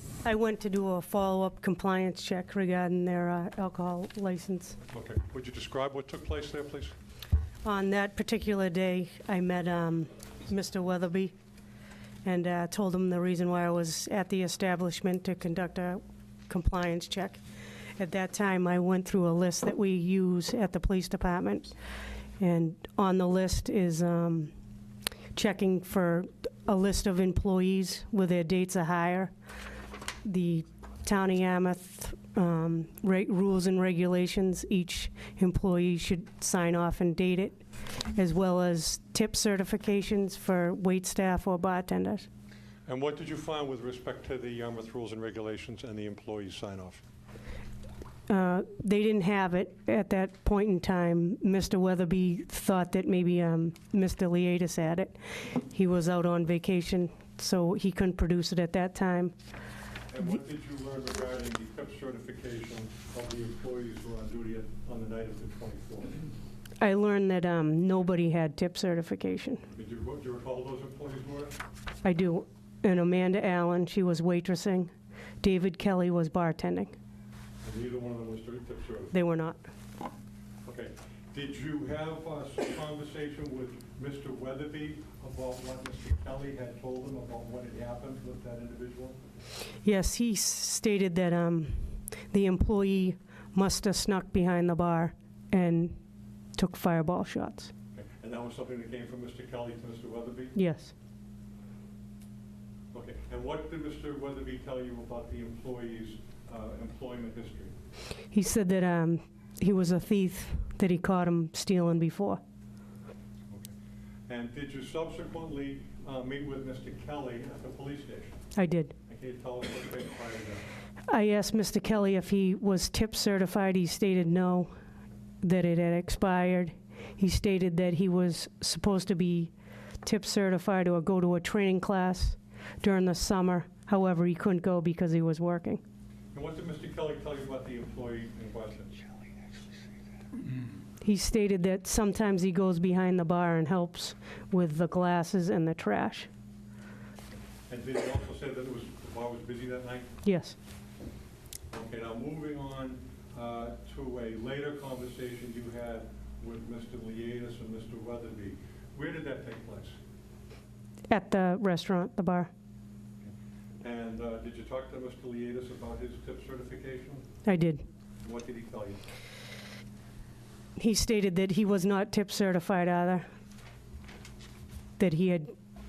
I went to do a follow-up compliance check regarding their uh, alcohol license. Okay, would you describe what took place there, please? On that particular day, I met um, Mr. Weatherby and uh, told him the reason why I was at the establishment to conduct a compliance check. At that time, I went through a list that we use at the police department, and on the list is um, checking for a list of employees where their dates of hire. The town of Yarmouth um, reg- rules and regulations, each employee should sign off and date it, as well as tip certifications for wait staff or bartenders. And what did you find with respect to the Yarmouth rules and regulations and the employee sign-off? Uh, They didn't have it at that point in time. Mr. Weatherby thought that maybe um, Mr. Leatis had it. He was out on vacation, so he couldn't produce it at that time. And what did you learn regarding the PIP certification of the employees who were on duty at- on the night of the 24th? I learned that um, nobody had tip certification. Did you, do you recall who those employees were? I do. And Amanda Allen, she was waitressing. David Kelly was bartending. And neither one of them was cert- PIP certified? They were not. Okay. Did you have uh, some conversation with Mr. Weatherby about what Mr. Kelly had told him about what had happened with that individual? Yes, he s- stated that um, the employee must have snuck behind the bar and took fireball shots. Okay. And that was something that came from Mr. Kelly to Mr. Weatherby? Yes. Okay. And what did Mr. Weatherby tell you about the employee's uh, employment history? He said that um, he was a thief, that he caught him stealing before. Okay. And did you subsequently uh, meet with Mr. Kelly at the police station? I did. And can you tell us what transpired there? I asked Mr. Kelly if he was tip certified. He stated no, that it had expired. He stated that he was supposed to be tip certified or go to a training class during the summer. However, he couldn't go because he was working. And what did Mr. Kelly tell you about the employee in question? He stated that sometimes he goes behind the bar and helps with the glasses and the trash. And did he also say that it was, the bar was busy that night? Yes. Okay, now moving on uh, to a later conversation you had with Mr. Leatis and Mr. Weatherby. Where did that take place? At the restaurant, the bar. And uh, did you talk to Mr. Leatis about his tip certification? I did. And What did he tell you? He stated that he was not tip certified either, that he had